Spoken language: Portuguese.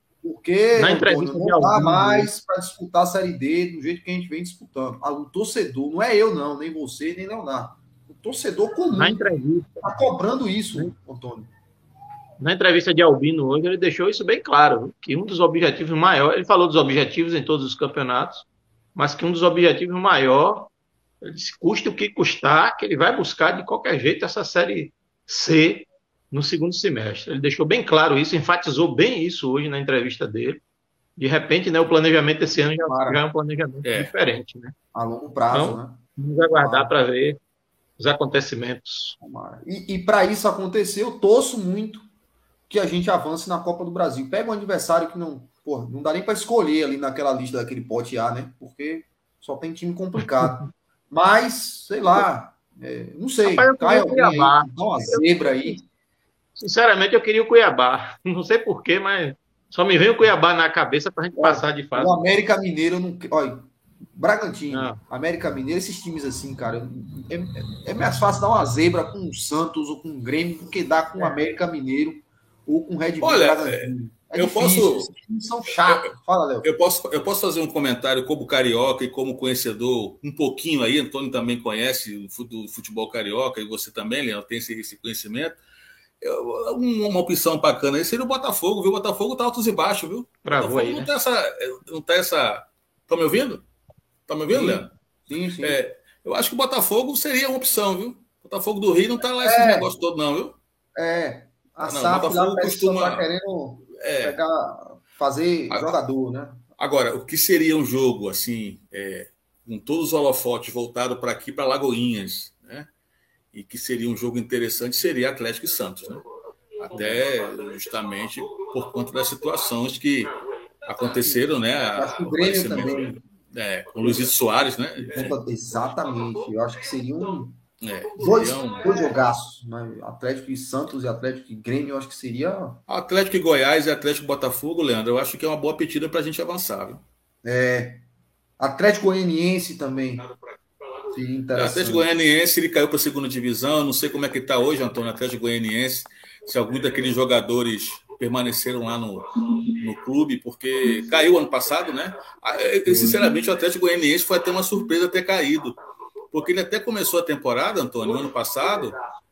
Porque Na entrevista não dá mais para disputar a Série D do jeito que a gente vem disputando. Ah, o torcedor, não é eu, não, nem você, nem Leonardo. O torcedor comum está cobrando isso, né? Antônio. Na entrevista de Albino hoje, ele deixou isso bem claro, que um dos objetivos maiores, ele falou dos objetivos em todos os campeonatos, mas que um dos objetivos maior, ele disse, custe o que custar, que ele vai buscar de qualquer jeito essa série C no segundo semestre. Ele deixou bem claro isso, enfatizou bem isso hoje na entrevista dele. De repente, né, o planejamento esse ano já, já é um planejamento é. diferente. Né? A longo prazo, então, né? Vamos aguardar para ver os acontecimentos. E, e para isso acontecer, eu torço muito que a gente avance na Copa do Brasil. Pega um adversário que não, porra, não dá nem para escolher ali naquela lista daquele pote A, né? Porque só tem time complicado. Mas, sei lá, é, não sei. Rapaz, cai alguém aí, dá uma zebra aí. Sinceramente, eu queria o Cuiabá. Não sei porquê, mas Só me vem o Cuiabá na cabeça para a gente passar de fase. O América Mineiro não. Olha, Bragantino, não. América Mineiro, esses times assim, cara, é, é, mais fácil dar uma zebra com o Santos ou com o Grêmio do que dar com o América Mineiro ou com o Red Bull Olha, Bragantino. É eu posso. são chatos. Fala, Léo. Eu posso, eu posso fazer um comentário como carioca e como conhecedor, um pouquinho aí. Antônio também conhece do futebol carioca e você também, Leandro, tem esse conhecimento. Eu, uma opção bacana aí seria o Botafogo, viu? O Botafogo tá altos e baixos, viu? Bravo aí, não né? tá essa. Não tá essa. Tá me ouvindo? Tá me ouvindo, sim. Leandro? Sim, sim. É, eu acho que o Botafogo seria uma opção, viu? O Botafogo do Rio não tá lá esse é. negócio todo, não, viu? É. A não, SAF lá costuma... tá querendo é. pegar, fazer agora, jogador, né? Agora, o que seria um jogo assim, é, com todos os holofotes voltados para aqui, para Lagoinhas, né? E que seria um jogo interessante, seria Atlético e Santos, né? Até justamente por conta das situações que aconteceram, né? Acho que o Grêmio também. É, com o Luizito Soares, né? Exatamente. Eu acho que seria um é, dois, um... dois jogaços, né? Atlético e Santos e Atlético e Grêmio, eu acho que seria. Atlético e Goiás e Atlético e Botafogo, Leandro, eu acho que é uma boa pedida para a gente avançar. Viu? É. Atlético Goianiense também. Interessante. Atlético Goianiense ele caiu para a segunda divisão. Eu não sei como é que está hoje, Antônio, Atlético Goianiense. Se algum daqueles jogadores permaneceram lá no, no clube, porque caiu ano passado, né? Ah, é, sinceramente, o Atlético Goianiense foi até uma surpresa ter caído porque ele até começou a temporada, Antônio, ano passado,